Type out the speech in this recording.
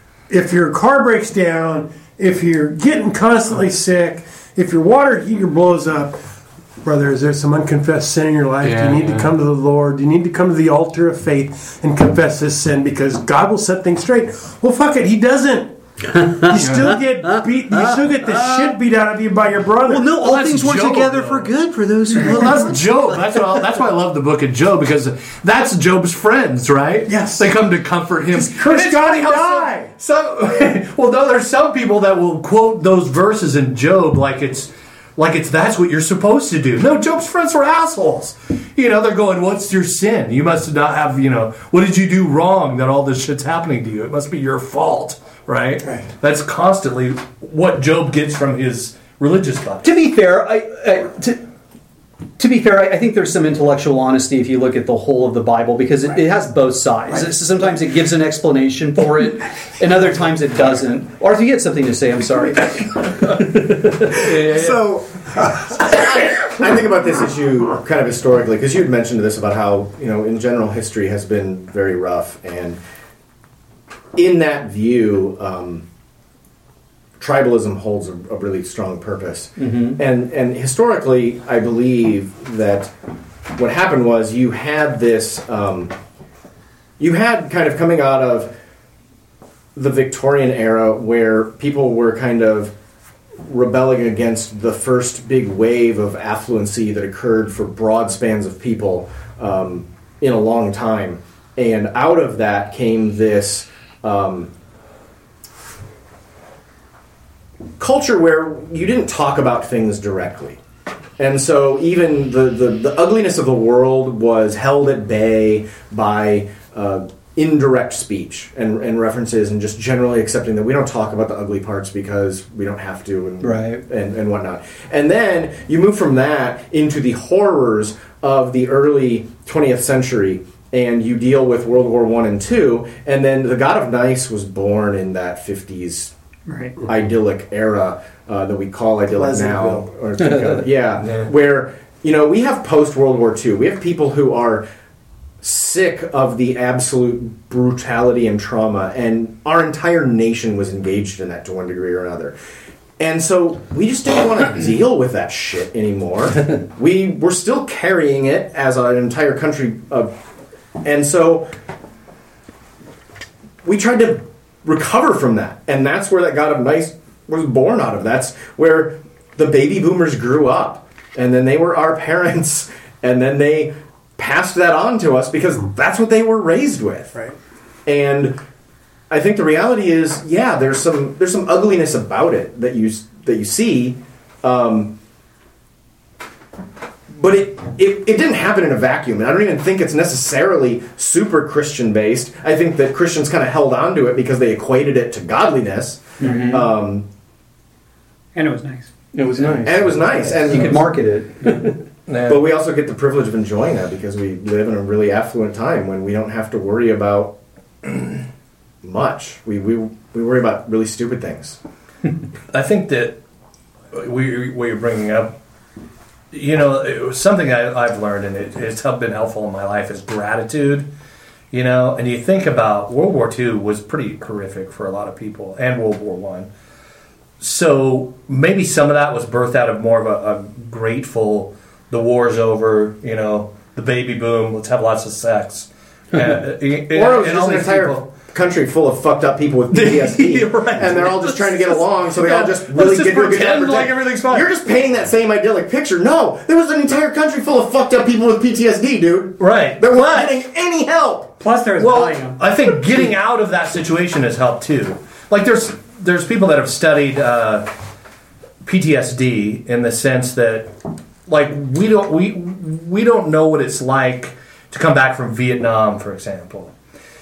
If your car breaks down, if you're getting constantly sick, if your water heater blows up, brother, is there some unconfessed sin in your life? Yeah, Do you need yeah. to come to the Lord? Do you need to come to the altar of faith and confess this sin because God will set things straight? Well, fuck it, He doesn't. You still get beat. You still get the shit beat out of you by your brother. Well, no, all that's things work Job, together though. for good for those who Well, love that's Job. That's what I, that's why I love the book of Job because that's Job's friends, right? Yes. they come to comfort him. curse And it's God funny how die. Some, some well, no, there's some people that will quote those verses in Job like it's like it's that's what you're supposed to do. No, Job's friends were assholes. You know, they're going, "What's your sin? You must not have. You know, what did you do wrong that all this shit's happening to you? It must be your fault." Right? Right. That's constantly what Job gets from his religious thought. To be fair, I, I to, to be fair, I, I think there's some intellectual honesty if you look at the whole of the Bible because it, it has both sides. It's- Sometimes it gives an explanation for it, and other times it doesn't. Arthur, you had something to say. I'm sorry. So, I think about this issue kind of historically because you had mentioned this about how you know in general history has been very rough, and in that view, um, tribalism holds a, a really strong purpose. And and historically, I believe that what happened was you had this, um, you had kind of coming out of the Victorian era where people were kind of rebelling against the first big wave of affluency that occurred for broad spans of people um, in a long time. And out of that came this um, culture where you didn't talk about things directly. And so even the, the, the ugliness of the world was held at bay by uh, indirect speech and, and references and just generally accepting that we don't talk about the ugly parts because we don't have to and, Right. and, and whatnot. And then you move from that into the horrors of the early 20th century and you deal with World War One and Two, and then the God of Nice was born in that 50s Right. idyllic era uh, that we call idyllic now, or think of, yeah, where you know we have post World War Two, We have people who are sick of the absolute brutality and trauma, and our entire nation was engaged in that to one degree or another. And so we just didn't want to deal with that shit anymore. we were still carrying it as an entire country, uh, and so we tried to recover from that. And that's where that God of Nice was born out of. That's where the baby boomers grew up. And then they were our parents. And then they passed that on to us because that's what they were raised with. Right. And I think the reality is, yeah, there's some there's some ugliness about it that you that you see. Um, but it, it it didn't happen in a vacuum, and I don't even think it's necessarily super Christian based. I think that Christians kind of held on to it because they equated it to godliness. Um, and it was nice. It was nice. and it was nice, and You could market it. But we also get the privilege of enjoying that because we live in a really affluent time when we don't have to worry about much. We, we, we worry about really stupid things. I think that we what you're bringing up, you know, it was something I, I've learned and it, it's been helpful in my life is gratitude. You know, and you think about World War II was pretty horrific for a lot of people, and World War One. So maybe some of that was birthed out of more of a, a grateful, the war's over, you know, the baby boom, let's have lots of sex. And uh, Or it was just an entire country full of fucked up people with PTSD, Right. and they're all just trying to get along, so they Yeah. all just Let's really just get into a good pretend like everything's fine. You're just painting that same idyllic picture. No, there was an entire country full of fucked up people with PTSD, dude. Right. That weren't getting any help. Plus, there was Well, volume. I think getting out of that situation has helped too. Like there's there's people that have studied uh, PTSD in the sense that like we don't we we don't know what it's like to come back from Vietnam, for example.